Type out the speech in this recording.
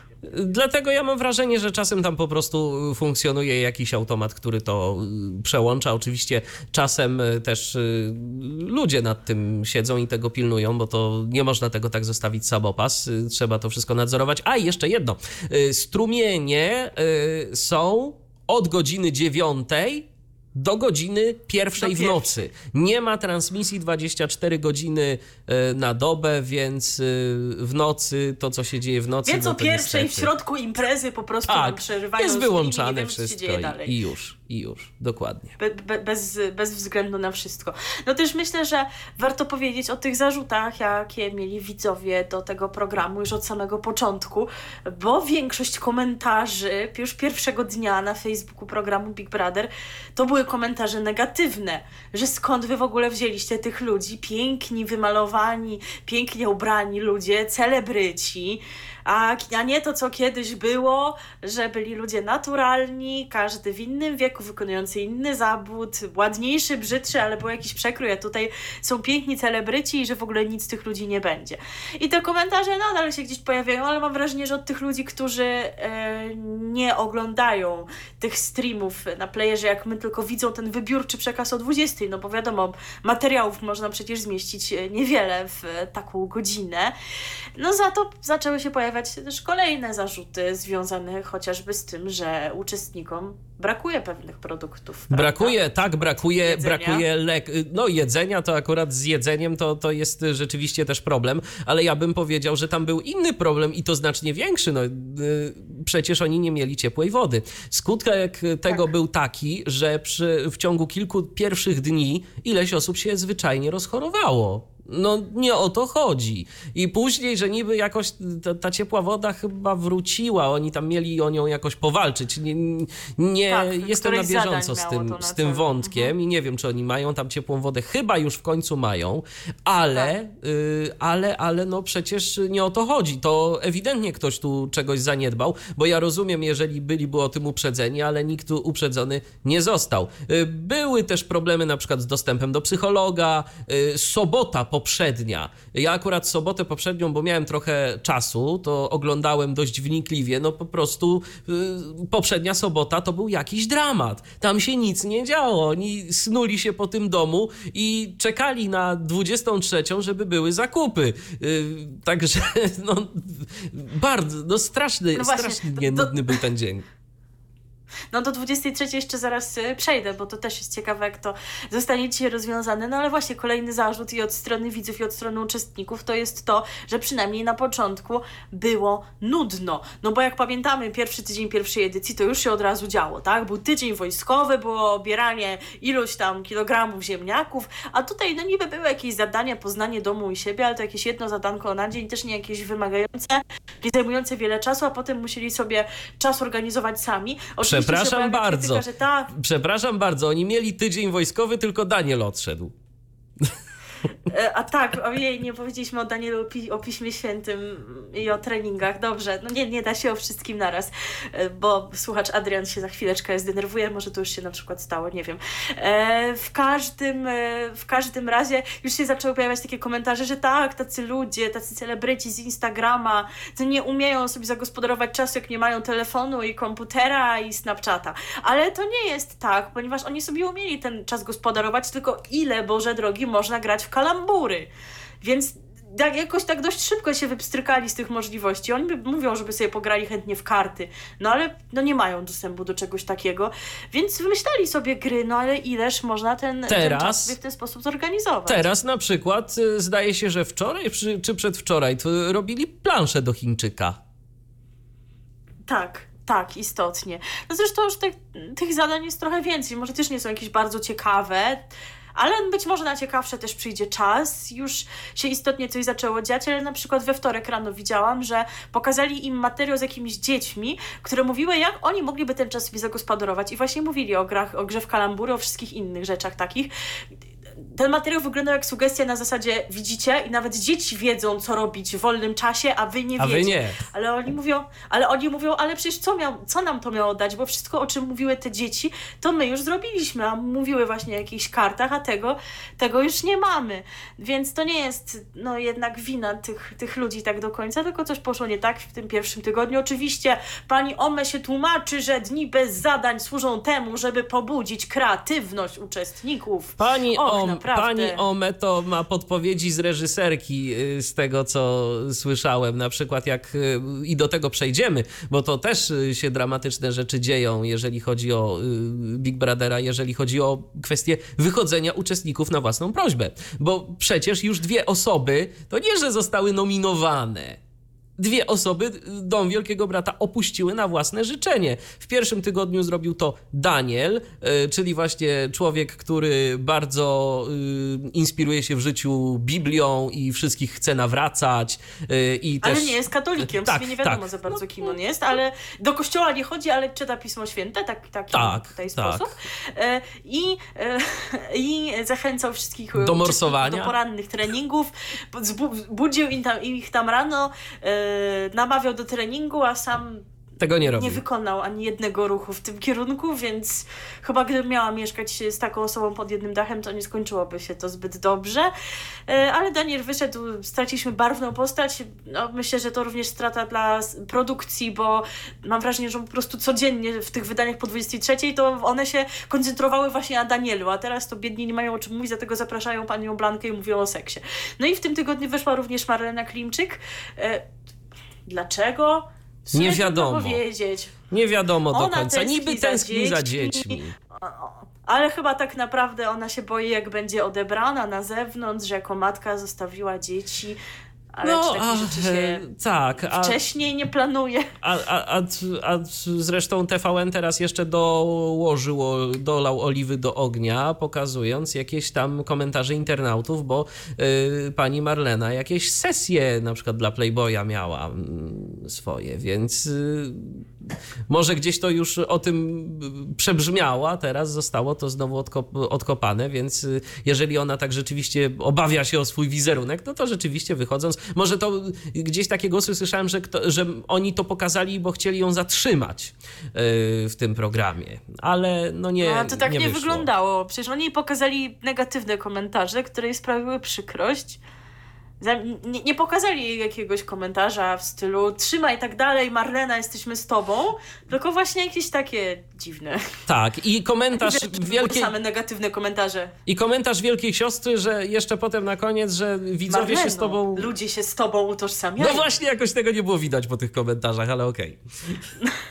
Dlatego ja mam wrażenie, że czasem tam po prostu funkcjonuje jakiś automat, który to y, przełącza. Oczywiście czasem y, też y, ludzie nad tym siedzą i tego pilnują, bo to nie można tego tak zostawić samopas. Trzeba to wszystko nadzorować. A jeszcze jedno. Strumienie są od godziny dziewiątej do godziny pierwszej w nocy. Nie ma transmisji 24 godziny e, na dobę, więc e, w nocy to, co się dzieje w nocy. Więc no o pierwszej niestety. w środku imprezy po prostu tak, przerywają. Jest wyłączane wszystko i, i już i już, dokładnie. Be, be, bez, bez względu na wszystko. No też myślę, że warto powiedzieć o tych zarzutach, jakie mieli widzowie do tego programu już od samego początku, bo większość komentarzy już pierwszego dnia na Facebooku programu Big Brother to były komentarze negatywne, że skąd wy w ogóle wzięliście tych ludzi, piękni, wymalowani, pięknie ubrani ludzie, celebryci, a, a nie to, co kiedyś było, że byli ludzie naturalni, każdy w innym wieku wykonujący inny zawód, ładniejszy, brzydszy, ale był jakiś przekrój, a tutaj są piękni celebryci i że w ogóle nic z tych ludzi nie będzie. I te komentarze nadal się gdzieś pojawiają, ale mam wrażenie, że od tych ludzi, którzy e, nie oglądają tych streamów na playerze, jak my tylko widzą ten wybiórczy przekaz o 20, no bo wiadomo, materiałów można przecież zmieścić e, niewiele w e, taką godzinę. No za to zaczęły się pojawiać też kolejne zarzuty związane chociażby z tym, że uczestnikom brakuje pewnych produktów. prawda? Brakuje, tak, brakuje, Jedzenia. brakuje lek. No jedzenia to akurat z jedzeniem to, to jest rzeczywiście też problem, ale ja bym powiedział, że tam był inny problem i to znacznie większy. No, yy, przecież oni nie mieli ciepłej wody. Skutek tego Tak. był taki, że przy, w ciągu kilku pierwszych dni ileś osób się zwyczajnie rozchorowało. No nie o to chodzi. I później, że niby jakoś ta, ta ciepła woda chyba wróciła, oni tam mieli o nią jakoś powalczyć. Nie, nie Tak, jestem na bieżąco z tym, z tym wątkiem i nie wiem, czy oni mają tam ciepłą wodę. Chyba już w końcu mają, ale, Tak. y, ale, ale no przecież nie o to chodzi. To ewidentnie ktoś tu czegoś zaniedbał, bo ja rozumiem, jeżeli byliby o tym uprzedzeni, ale nikt tu uprzedzony nie został. Y, Były też problemy na przykład z dostępem do psychologa. Y, Sobota poprzednia. Ja akurat sobotę poprzednią, bo miałem trochę czasu, to oglądałem dość wnikliwie. No po prostu y, poprzednia sobota to był jakiś dramat. Tam się nic nie działo. Oni snuli się po tym domu i czekali na 23, żeby były zakupy. Y, Także no bardzo, no straszny, No właśnie, strasznie to- nudny był ten dzień. No do 23 jeszcze zaraz y, przejdę, bo to też jest ciekawe, jak to zostanie dzisiaj rozwiązane. No ale właśnie kolejny zarzut i od strony widzów, i od strony uczestników to jest to, że przynajmniej na początku było nudno. No bo jak pamiętamy, pierwszy tydzień pierwszej edycji to już się od razu działo, tak? Był tydzień wojskowy, było obieranie iluś tam kilogramów ziemniaków, a tutaj no niby były jakieś zadania, poznanie domu i siebie, ale to jakieś jedno zadanko na dzień, też nie jakieś wymagające, nie zajmujące wiele czasu, a potem musieli sobie czas organizować sami. Oczywiście Przepraszam bardzo. Krytyka, tak, Przepraszam bardzo, oni mieli tydzień wojskowy, tylko Daniel odszedł. E, a tak, ojej, nie powiedzieliśmy o Danielu o, pi- o Piśmie Świętym i o treningach. Dobrze, no nie, nie da się o wszystkim naraz, e, bo słuchacz Adrian się za chwileczkę zdenerwuje, może to już się na przykład stało, nie wiem. E, w każdym, w każdym razie już się zaczęły pojawiać takie komentarze, że tak, tacy ludzie, tacy celebryci z Instagrama, to nie umieją sobie zagospodarować czasu, jak nie mają telefonu i komputera i Snapchata. Ale to nie jest tak, ponieważ oni sobie umieli ten czas gospodarować, tylko ile, Boże drogi, można grać w kalambury. Więc tak, jakoś tak dość szybko się wypstrykali z tych możliwości. Oni mówią, żeby sobie pograli chętnie w karty, no ale no nie mają dostępu do czegoś takiego, więc wymyślali sobie gry, no ale ileż można ten, ten Teraz- czas sobie w ten sposób zorganizować. Teraz na przykład y, zdaje się, że wczoraj czy, przedwczoraj to robili planszę do Chińczyka. Tak, tak, istotnie. No zresztą już tych, tych zadań jest trochę więcej. Może też nie są jakieś bardzo ciekawe, ale być może na ciekawsze też przyjdzie czas. Już się istotnie coś zaczęło dziać, ale na przykład we wtorek rano widziałam, że pokazali im materiał z jakimiś dziećmi, które mówiły, jak oni mogliby ten czas sobie zagospodarować. I właśnie mówili o grach, o grze w kalambury, o wszystkich innych rzeczach takich. Ten materiał wyglądał jak sugestia na zasadzie widzicie i nawet dzieci wiedzą, co robić w wolnym czasie, a wy nie A wy wiecie. nie. Ale oni mówią, ale oni mówią, ale przecież co, miał, co nam to miało dać? Bo wszystko, o czym mówiły te dzieci, to my już zrobiliśmy, a mówiły właśnie o jakichś kartach, a tego, tego już nie mamy. Więc to nie jest no jednak wina tych, tych ludzi tak do końca, tylko coś poszło nie tak w tym pierwszym tygodniu. Oczywiście pani Ome się tłumaczy, że dni bez zadań służą temu, żeby pobudzić kreatywność uczestników. Pani, Och, Om, naprawdę. pani Ome to ma podpowiedzi z reżyserki, y, z tego co słyszałem. Na przykład jak y, i do tego przejdziemy, bo to też y, się dramatyczne rzeczy dzieją, jeżeli chodzi o Big Brothera, jeżeli chodzi o kwestię wychodzenia uczestników na własną prośbę. Bo przecież już dwie osoby, to nie, że zostały nominowane. Dwie osoby Dom Wielkiego Brata opuściły na własne życzenie. W pierwszym tygodniu zrobił to Daniel, y, czyli właśnie człowiek, który bardzo y, inspiruje się w życiu Biblią i wszystkich chce nawracać. y, I Ale też... nie jest katolikiem, Tak, nie wiadomo tak. za bardzo kim on jest, ale do kościoła nie chodzi, ale czyta Pismo Święte, tak, tak, Tak, ten tak. sposób. E, I, e, I zachęcał wszystkich Do morsowania. do porannych treningów, budził tam, ich tam rano, e, namawiał do treningu, a sam Tego nie robi. nie wykonał ani jednego ruchu w tym kierunku, więc chyba gdybym miała mieszkać z taką osobą pod jednym dachem, to nie skończyłoby się to zbyt dobrze. E, Ale Daniel wyszedł, straciliśmy barwną postać. No, myślę, że to również strata dla produkcji, bo mam wrażenie, że po prostu codziennie w tych wydaniach po 23 to one się koncentrowały właśnie na Danielu, a teraz to biedni nie mają o czym mówić, dlatego zapraszają panią Blankę i mówią o seksie. No i w tym tygodniu wyszła również Marlena Klimczyk. Dlaczego? Nie wiadomo. powiedzieć. Nie wiadomo do Ona końca. Niby za tęskni za dziećmi. dziećmi. Ale chyba tak naprawdę ona się boi, jak będzie odebrana na zewnątrz, że jako matka zostawiła dzieci. Ale No, czy rzeczy się e, tak, a, wcześniej nie planuje? a, a, a, a zresztą TVN teraz jeszcze dołożył, o- dolał oliwy do ognia, pokazując jakieś tam komentarze internautów, bo y, pani Marlena jakieś sesje na przykład dla Playboya miała mm, swoje, więc y, może gdzieś to już o tym przebrzmiało, a teraz zostało to znowu odkop, odkopane, więc y, jeżeli ona tak rzeczywiście obawia się o swój wizerunek, no to rzeczywiście wychodząc, może to gdzieś takie głosy słyszałem, że, kto, że oni to pokazali, bo chcieli ją zatrzymać y, w tym programie, ale no nie, No, to tak nie, wyszło. wyglądało. Przecież oni pokazali negatywne komentarze, które jej sprawiły przykrość. Nie, nie pokazali jej jakiegoś komentarza w stylu trzymaj tak dalej, Marlena, jesteśmy z tobą, tylko właśnie jakieś takie dziwne. Tak, i komentarz Wielkie... wielkiej, Same negatywne komentarze. i komentarz wielkiej siostry, że jeszcze potem na koniec, że widzowie się z Marleno, tobą... Ludzie się z tobą utożsamiają. No właśnie, jakoś tego nie było widać po tych komentarzach, ale okej.